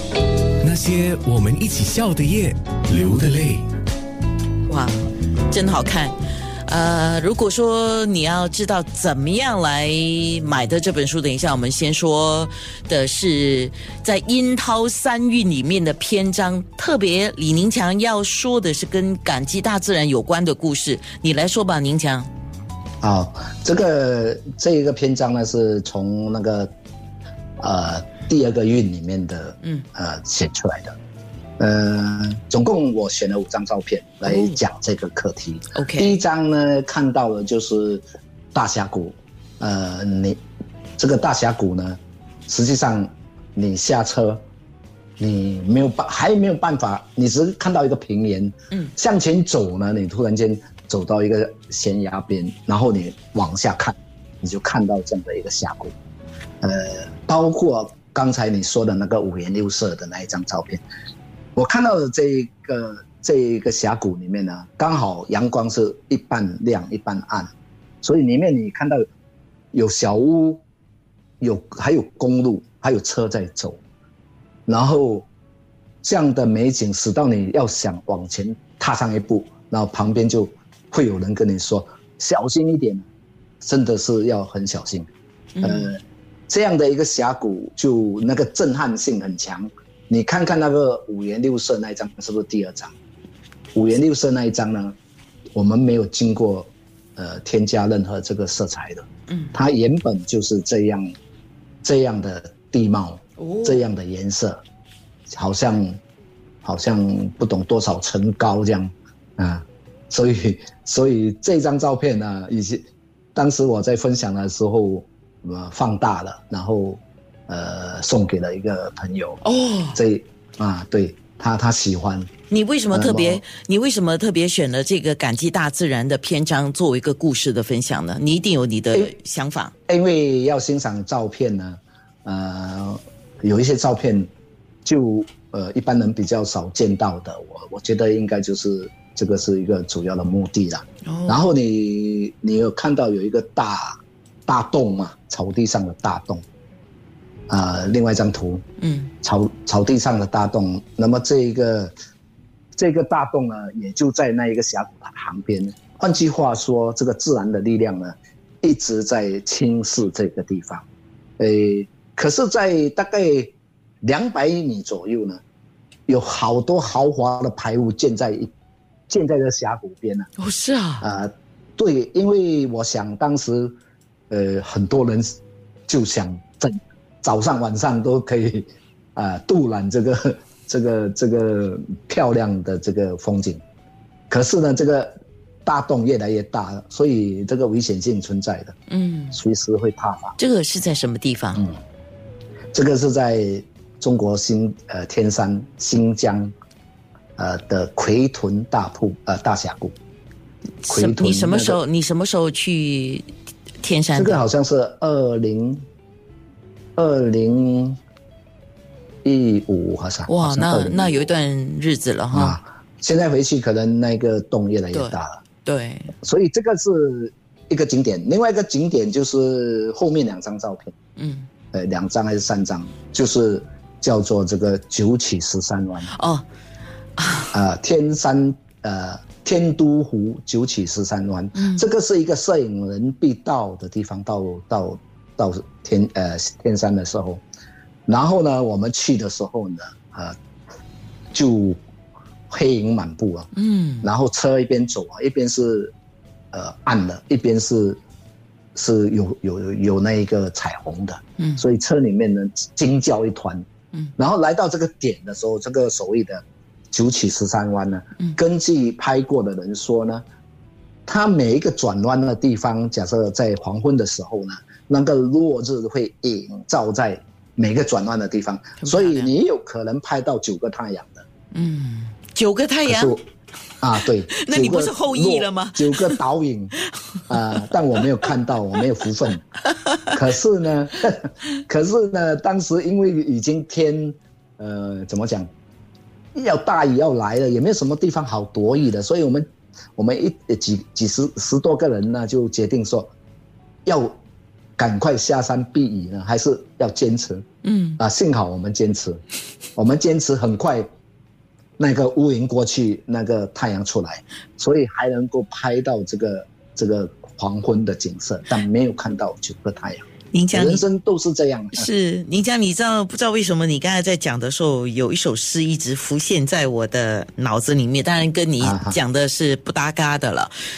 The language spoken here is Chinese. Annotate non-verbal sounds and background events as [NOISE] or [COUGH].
那些我们一起笑的夜，流的泪。哇，真好看。呃，如果说你要知道怎么样来买的这本书，等一下我们先说的是在《樱桃三韵》里面的篇章，特别李宁强要说的是跟感激大自然有关的故事。你来说吧，宁强。好，啊这个这一个篇章呢，是从那个呃第二个韵里面的嗯呃写出来的。呃，总共我选了五张照片来哦讲这个课题。第，OK，一张呢，看到的就是大峡谷。呃，你这个大峡谷呢，实际上你下车，你没有办，还没有办法，你只是看到一个平原。嗯向前走呢，你突然间走到一个悬崖边，然后你往下看，你就看到这样的一个峡谷。呃，包括刚才你说的那个五颜六色的那一张照片，我看到的这一个这一个峡谷里面呢，刚好阳光是一半亮一半暗，所以里面你看到有小屋，有还有公路，还有车在走，然后这样的美景使到你要想往前踏上一步，然后旁边就会有人跟你说小心一点，真的是要很小心。嗯呃，这样的一个峡谷，就那个震撼性很强。你看看那个五颜六色那一张，是不是第二张？五颜六色那一张呢，我们没有经过呃添加任何这个色彩的，嗯，它原本就是这样这样的地貌，哦这样的颜色，好像好像不懂多少层高这样啊，所以 [LAUGHS] 所以这张照片呢，以及当时我在分享的时候，呃，放大了，然后呃送给了一个朋友，哦，这啊对他他喜欢，你为什么呃特别我？你为什么特别选了这个感激大自然的篇章作为一个故事的分享呢？你一定有你的诶想法。因为要欣赏照片呢，呃，有一些照片就呃一般人比较少见到的，我我觉得应该就是这个是一个主要的目的啦。然哦，后你你有看到有一个大大洞嘛，草地上的大洞，啊、另外一张图，嗯草草地上的大洞。那么这一个这个大洞呢，也就在那一个峡谷旁边。换句话说，这个自然的力量呢，一直在侵蚀这个地方。诶，可是，在大概两百米左右呢，有好多豪华的排屋建在一建在这个峡谷边呢、哦，是啊，啊，对，因为我想当时，呃，很多人就想整早上晚上都可以，啊、度览这个这个这个漂亮的这个风景。可是呢，这个大洞越来越大了，所以这个危险性存在的，嗯，随时会塌方。这个是在什么地方？嗯这个是在中国新呃天山新疆，呃的奎屯大瀑呃大峡谷。什奎屯你什么那个时候？你什么时候去天山这的？个好像是二零二零一五，好像哇，那那有一点段日子了哈。啊，现在回去可能那个洞越来越大了，对，所以这个是一个景点。另外一个景点就是后面两张照片，嗯，呃，两张还是三张，就是叫做这个九曲十三弯哦，啊、天山呃天都湖九曲十三弯，嗯这个是一个摄影人必到的地方，到到到天呃天山的时候，然后呢，我们去的时候呢，呃，就黑影满布啊，嗯，然后车一边走啊，一边是呃暗的，一边是是有有有有那一个彩虹的，嗯，所以车里面呢惊叫一团。嗯，然后来到这个点的时候，这个所谓的九曲十三弯呢，嗯根据拍过的人说呢，它每一个转弯的地方，假设在黄昏的时候呢，那个落日会映照在每个转弯的地方，很所漂以亮你有可能拍到九个太阳的。嗯，九个太可阳，是，我啊，对 [LAUGHS] 那你九个不是后羿了吗落 [LAUGHS] 九个倒影，啊、但我没有看到，我没有 [LAUGHS] 福分。可是呢， [LAUGHS] 可是呢，当时因为已经天，呃，怎么讲，要大雨要来了，也没有什么地方好躲雨的，所以我们我们一几几十十多个人呢，就决定说，要赶快下山避雨呢，还是要坚持？嗯啊，幸好我们坚持，我们坚持很快，那个乌云过去，那个太阳出来，所以还能够拍到这个这个黄昏的景色，但没有看到整个太阳。您讲你人生都是这样的。是您讲，你知道不知道为什么？你刚才在讲的时候，有一首诗一直浮现在我的脑子里面，当然跟你啊哈讲的是不搭嘎的了。